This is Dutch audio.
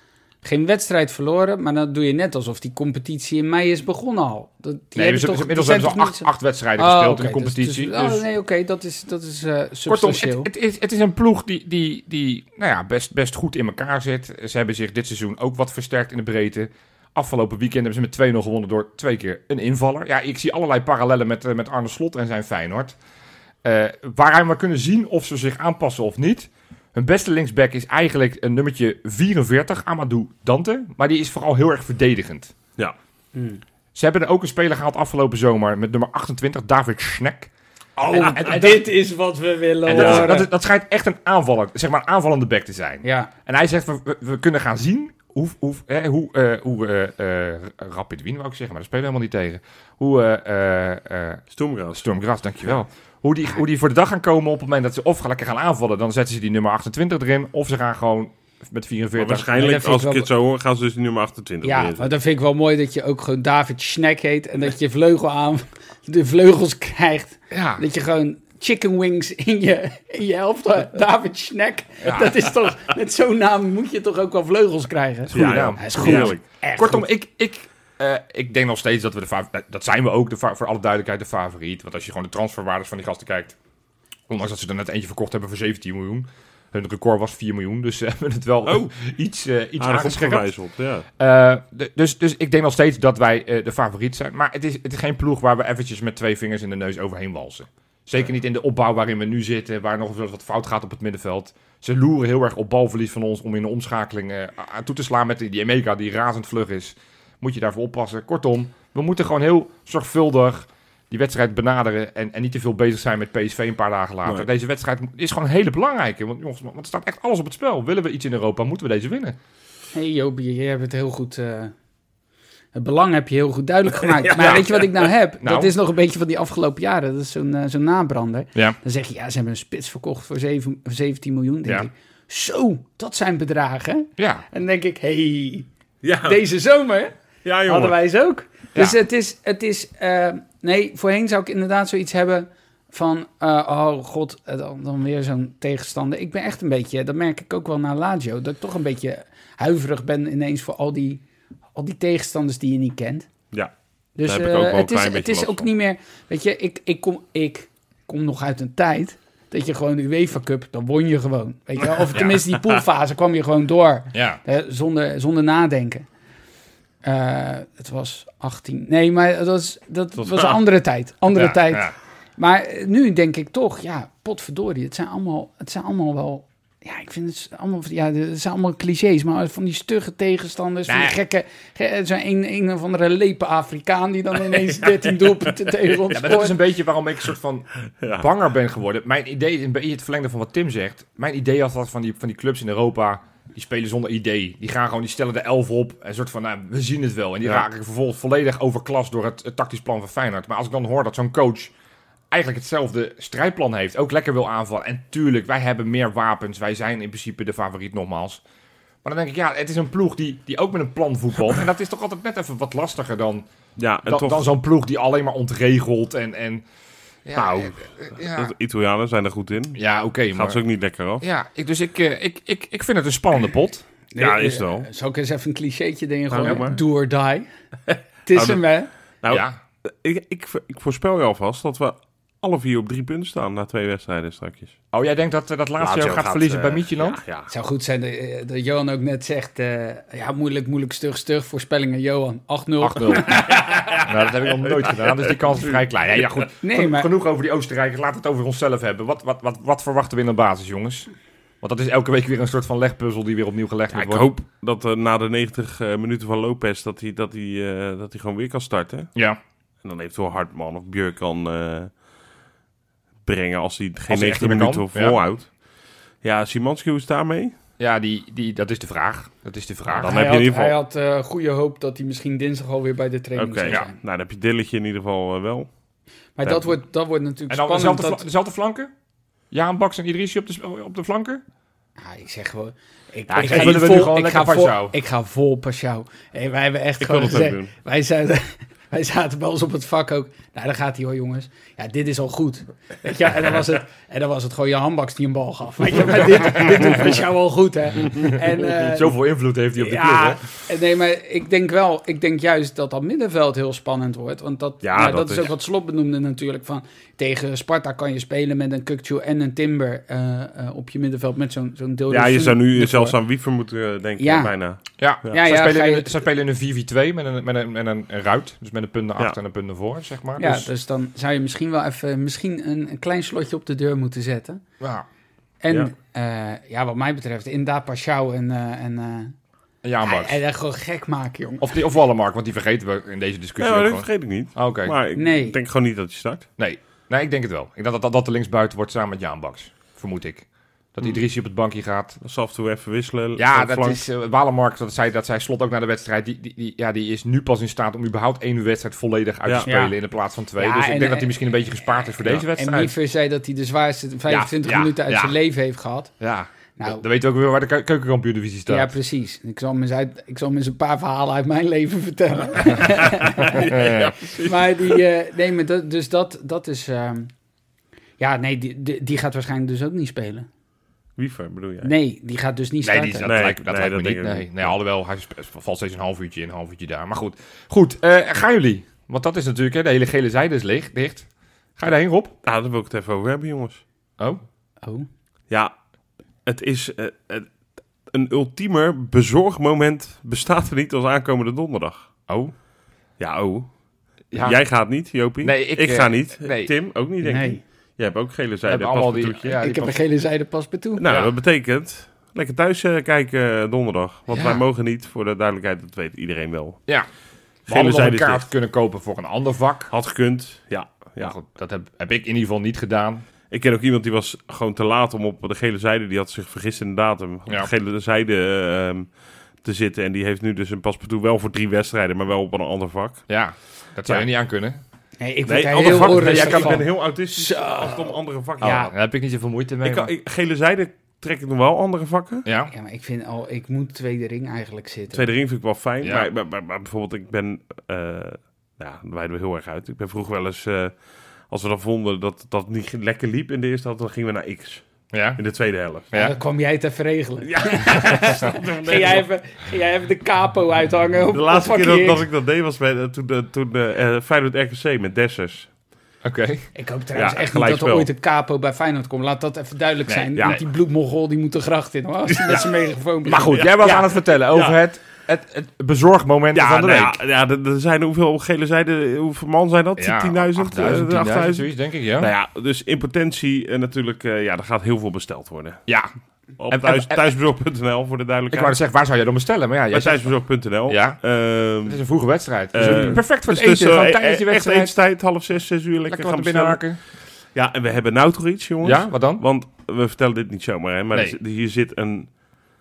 geen wedstrijd verloren, maar dan doe je net alsof die competitie in mei is begonnen al. Dat, die nee, dus toch- inmiddels die zijn hebben ze toch acht, niet zo- acht wedstrijden Oh, gespeeld oké, in de dus- competitie. dus- oh, dus- nee, oké, dat is, dat is eh, Kortom, substantieel. het, het, is, het is een ploeg die, die, die nou ja, best, best goed in elkaar zit. Ze hebben zich dit seizoen ook wat versterkt in de breedte. Afgelopen weekend hebben ze met 2-0 gewonnen door twee keer een invaller. Ja, ik zie allerlei parallellen met, eh, met Arne Slot en zijn Feyenoord. Eh waaruit we kunnen zien of ze zich aanpassen of niet. Hun beste linksback is eigenlijk een nummertje 44, Amadou Dante. Maar die is vooral heel erg verdedigend. Ja. Hmm. Ze hebben er ook een speler gehaald afgelopen zomer met nummer 28, David Schneck. Oh, En- en- en- dit is wat we willen en dat, is- dat, is- dat schijnt echt een aanvaller, zeg maar een aanvallende back te zijn. Ja, En hij zegt, we, we- we kunnen gaan zien hoe, hoe, hè, hoe, eh, hoe eh, eh, Rapid Wien, wou ik zeggen, maar daar spelen we helemaal niet tegen. Hoe eh, eh, eh, Stoemgras. Stormgras, dankjewel. Hoe die, hoe die voor de dag gaan komen op het moment dat ze of lekker gaan aanvallen, dan zetten ze die nummer 28 erin, of ze gaan gewoon met Maar 44. waarschijnlijk, Nee, dat vind als ik ik wel- het zo hoor, gaan ze dus die nummer 28 ja neerzetten. maar dan vind ik wel mooi dat je ook gewoon David Schneck heet en dat je vleugel aan, de vleugels krijgt. Ja. Dat je gewoon chicken wings in je, in je helft, eh, David Schneck. Dat is toch, met zo'n naam moet je toch ook wel vleugels krijgen. goede naam. Hij is Ja, goed. heerlijk. Echt Kortom, goed. ik, ik, eh, ik denk nog steeds dat we de fa- eh, Dat zijn we ook, de fa- voor alle duidelijkheid, de favoriet. Want als je gewoon de transferwaardes van die gasten kijkt... Ondanks dat ze er net eentje verkocht hebben voor 17 miljoen. Hun record was 4 miljoen, dus ze hebben het wel Oh. iets, eh iets Aardig aangescherpt. opgewijzeld, ja. Eh, d- dus, dus ik denk nog steeds dat wij eh, de favoriet zijn. Maar het is, het is geen ploeg waar we eventjes met twee vingers in de neus overheen walsen. Zeker niet in de opbouw waarin we nu zitten, waar nog wel eens wat fout gaat op het middenveld. Ze loeren heel erg op balverlies van ons om in de omschakeling eh, aan toe te slaan met die- die Emeka die razend vlug is. Moet je daarvoor oppassen. Kortom, we moeten gewoon heel zorgvuldig die wedstrijd benaderen en, en niet te veel bezig zijn met PSV een paar dagen later. Nee. Deze wedstrijd is gewoon een hele belangrijke, want, jongens, want er staat echt alles op het spel. Willen we iets in Europa, moeten we deze winnen. Hey Jopie, jij hebt het heel goed... eh, het belang heb je heel goed duidelijk gemaakt. Maar weet je wat ik nou heb? Nou. Dat is nog een beetje van die afgelopen jaren. Dat is zo'n eh, zo'n nabrander. Ja. Dan zeg je, ja, ze hebben een spits verkocht voor zeven- 17 miljoen. Denk Ja. ik. Zo, dat zijn bedragen. Ja, En dan denk ik, hey, Ja, deze zomer ja jongen. hadden wij ze ook. Ja. Dus het is, het is eh, nee, voorheen zou ik inderdaad zoiets hebben van, eh, oh god, eh, dan, dan weer zo'n tegenstander. Ik ben echt een beetje, dat merk ik ook wel na Lazio, dat ik toch een beetje huiverig ben ineens voor al die, al die tegenstanders die je niet kent. Ja. Dus Daar heb ik ook eh, wel een het is, klein het beetje is last ook van. niet meer, weet je, ik, ik, kom, ik kom nog uit een tijd dat je gewoon de UEFA Cup, dan won je gewoon. Weet je, wel? of tenminste die poolfase kwam je gewoon door. ja. Hè, Eh, zonder, zonder nadenken. Eh, het was 18. Nee, maar dat was, dat was- was een andere tijd. Andere Ja, tijd. ja. Maar eh, nu denk ik toch, ja, potverdorie. Het zijn allemaal, het zijn allemaal wel... Ja, ik vind het allemaal, ja, het zijn allemaal clichés, maar van die stugge tegenstanders, van die Nee. gekke, ge- eh, zo'n een, een of andere lepe Afrikaan die dan ineens 13 doelpunten tegen ons Ja, maar dat is scoort. een beetje waarom ik een soort van Ja. banger ben geworden. Mijn idee, een beetje het verlengde van wat Tim zegt. Mijn idee was dat van die, van die clubs in Europa, die spelen zonder idee. Die gaan gewoon, die stellen de elf op. En een soort van, nou, we zien het wel. En die Ja. raken vervolgens volledig overklast door het, het tactisch plan van Feyenoord. Maar als ik dan hoor dat zo'n coach eigenlijk hetzelfde strijdplan heeft. Ook lekker wil aanvallen. En tuurlijk, wij hebben meer wapens. Wij zijn in principe de favoriet nogmaals. Maar dan denk ik, ja, het is een ploeg die, die ook met een plan voetbalt. En dat is toch altijd net even wat lastiger dan... Ja, en dan, toch, dan zo'n ploeg die alleen maar ontregelt en... en ja, Nou, eh, eh, ja, de Italianen zijn er goed in. ja oké, Gaat ze maar... ook niet lekker af. Ja, ik, dus ik, eh, ik, ik, ik vind het een Oh. spannende pot. Ja, is het wel. Eh, Zal ik eens even een cliché erin Nou, gooien? doe maar. Do or die. Het is Oh, Nou, hem, hè? Nou, ja. ik, ik, ik voorspel je alvast dat we alle vier op drie punten staan na twee wedstrijden straks. Oh, jij denkt dat eh, dat laatste Lazio gaat, gaat, verliezen eh, bij Mietjeland? Ja, Het zou goed zijn dat, eh, dat Johan ook net zegt... eh, ja, moeilijk, moeilijk, stug, stug. Voorspellingen, Johan, 8-0. 8-0. nou, dat heb ik nog nooit gedaan, dus die kans is vrij klein. Nee, ja, goed. Nee, Geno- maar- Genoeg over die Oostenrijkers, laten we het over onszelf hebben. Wat, wat, wat, wat verwachten we in de basis, jongens? Want dat is elke week weer een soort van legpuzzel die weer opnieuw gelegd Ja, moet ik worden. hoop dat eh, na de 90 eh, minuten van Lopez dat hij, dat, hij, eh, dat hij gewoon weer kan starten. Ja, En dan eventueel Hartman of Björk kan eh, brengen als hij geen echt 90 niet meer minuten kan, ja. volhoudt. Ja, Simanski, hoe is het daarmee? ja die, die, dat is de vraag. Dat is de vraag. dan hij heb je in had- ieder geval- Hij had eh, goede hoop dat hij misschien dinsdag alweer bij de Oké, training zou ja. zijn. nou dan heb je Dilletje in ieder geval eh, wel. Maar Ja. dat, wordt, dat wordt natuurlijk en dan spannend. dezelfde, fla- dat- dezelfde flanken? Jaan Baks en Idrissi op de, s- op de flanken? Ah, ik zeg gewoon... Ik, Ja, ik, ik ga wil hier er nu vol- gewoon ik lekker ga Paschou. vol, ik ga vol Paschou. Hey, wij hebben echt Ik wil gewoon het ook gezegd- doen. Wij zaten, wij zaten bij ons op het vak ook. Nou, daar gaat hij hoor, jongens. Ja, dit is al goed. Weet je, en, dan was het, en dan was het gewoon je handbaks die een bal gaf. Weet je, maar dit, dit doet voor jou al goed, hè? En, eh, Zoveel invloed heeft hij op de club, ja, hè? nee, maar ik denk wel, ik denk juist dat dat middenveld heel spannend wordt. Want dat, Ja, ja, dat, dat is is- ook wat Slot benoemde natuurlijk. Van, tegen Sparta kan je spelen met een Kukcu en een Timber eh, eh, op je middenveld met zo'n zo'n deel. Ja, je zou nu zelfs aan Wiever moeten eh, denken, Ja. bijna. Ja, Ja. ja. Ja, zij, ja, spelen ga je- in, een- zij spelen in een 4v2 met een, met een, met een, een ruit. Dus met een punt naar Ja. achter en een punt naar voor, zeg maar. Ja, dus, dus dan zou je misschien wel even misschien een, een klein slotje op de deur moeten zetten. ja. Ja. En ja. ja, wat mij betreft, inderdaad Paschou en... eh en eh, Een Jaan Baks. hij, hij gewoon gek maken, jongen. Of, die, of Wallenmark, want die vergeten we in deze Ja, discussie maar ook dat gewoon. vergeet ik niet. Ah, Oké, Maar ik Nee. denk gewoon niet dat je start. nee. Nee, ik denk het wel. Ik denk dat, dat, dat de linksbuiten wordt samen met Jaan Baks. Vermoed ik. Dat Idrissi op het bankje gaat. Dan zal af en toe even wisselen. Ja, op dat flank. is eh, Walenmark, dat zei, dat zei Slot ook na de wedstrijd. Die, die, die- ja, die is nu pas in staat om überhaupt één wedstrijd volledig uit Ja. te spelen Ja. in de plaats van twee. Ja, dus ik en, denk dat eh, hij misschien een beetje gespaard is voor ja. deze En wedstrijd. Miefer zei dat hij de zwaarste 25 Ja, ja, minuten uit ja. zijn leven heeft gehad. ja, Nou. dan weten we ook weer waar de keu- keukenkampioen-divisie staat. Ja, precies. Ik zal, hem eens uit, ik zal hem eens een paar verhalen uit mijn leven vertellen. Eh, maar die, eh, nee, maar dat, dus dat, dat is... ehm, ja, nee, die, die, die gaat waarschijnlijk dus ook niet spelen. Wiever bedoel jij? Nee, die gaat dus niet Nee, starten. die, dat Nee, lijkt, dat nee, lijkt me dat niet. denk ik Nee. ook nee, alhoewel, hij sp- valt steeds een half uurtje in, een half uurtje daar. Maar goed, goed eh, gaan jullie? Want dat is natuurlijk, hè, de hele gele zijde is leeg, dicht. Ga je daarheen, Rob? Nou, daar wil ik het even over hebben, jongens. Oh, Oh. Ja, het is eh, het- een ultiemer bezorgmoment bestaat er niet als aankomende donderdag. oh. Ja, oh. Ja. Jij gaat niet, Jopie. Nee, ik, eh, ga niet. nee. Tim ook niet, denk Nee. ik. Jij hebt ook gele We zijde. hebben allemaal die- paspoortje. ja, die ik heb pas- een gele zijde pas bij toe. Nou, Ja. dat betekent lekker thuis eh, kijken eh, donderdag. Want Ja. wij mogen niet, voor de duidelijkheid, dat weet iedereen wel. Ja, we Gele hadden nog een zijde is kaart dicht. kunnen kopen voor een ander vak. Had gekund. Ja, Ja. ja. Goed, dat heb, heb ik in ieder geval niet gedaan. Ik ken ook iemand die was gewoon te laat om op de gele zijde. Die had zich vergist in de datum. Op Ja. de gele zijde eh, ehm, te zitten. En die heeft nu dus een paspoort wel voor drie wedstrijden, maar wel op een ander vak. Ja, dat zou Ja. je niet aan kunnen. Nee, ik word Nee, daar ander heel vak. Nee, onrustig jij kan, ik van. ben heel autistisch als het om andere vakken Ja. gaat. Oh, daar heb ik niet zoveel moeite mee. Ik kan, maar- ik- gele zijde trek ik nog wel andere vakken. Ja, Ja, maar ik vind al, ik moet tweede ring eigenlijk zitten. Tweede ring vind ik wel fijn. Ja. Maar, maar, maar, maar bijvoorbeeld, ik ben... eh ja, dan wijden we heel erg uit. Ik ben vroeg wel eens... eh, als we dan vonden dat dat niet lekker liep in de eerste helft, dan gingen we naar X. ja. In de tweede helft. Ja, ja. Dan kwam jij het even regelen. Ja. Ging, jij even, ging jij even de capo uithangen? Op, De laatste op keer dat, parkeer? dat ik dat deed was bij, eh, toen, eh, toen eh, eh, Feyenoord RKC met Dessers. Oké. Ik hoop trouwens Ja, echt niet dat gelijkspel. er ooit een capo bij Feyenoord komt. Laat dat even duidelijk Nee, zijn. ja. Want die bloedmogol die moet de gracht in. Hoor, als hij met zijn megafoon Maar goed, jij was aan het vertellen over Ja. het, het, het bezorgmoment van nou de week. ja, ja, er er zijn hoeveel op gele zijde, hoeveel man zijn dat? 10.000? eh, 8000, 10.000, 8.000? zoiets, denk ik, ja. Nou ja, dus in potentie eh, natuurlijk, eh, ja, er gaat heel veel besteld worden. Ja, Op En- thuis, en- en- thuisbezorg.nl voor de ik wou dus duidelijkheid. zeggen, waar zou jij dan bestellen? Maar ja, jij Bij zegt, thuisbezorg.nl. Ja. Ehm, het is een vroege wedstrijd. Dus Eh, perfect voor dus het eten, tussen, gewoon eh, tijdens die eh, echt wedstrijd. etenstijd, half zes, zes uur, lekker lekker gaan wat bestellen. binnenhaken. Ja, en we hebben nou toch iets, jongens. Ja, wat dan? Want we vertellen dit niet zomaar, hè? maar Nee. er zit- hier zit een,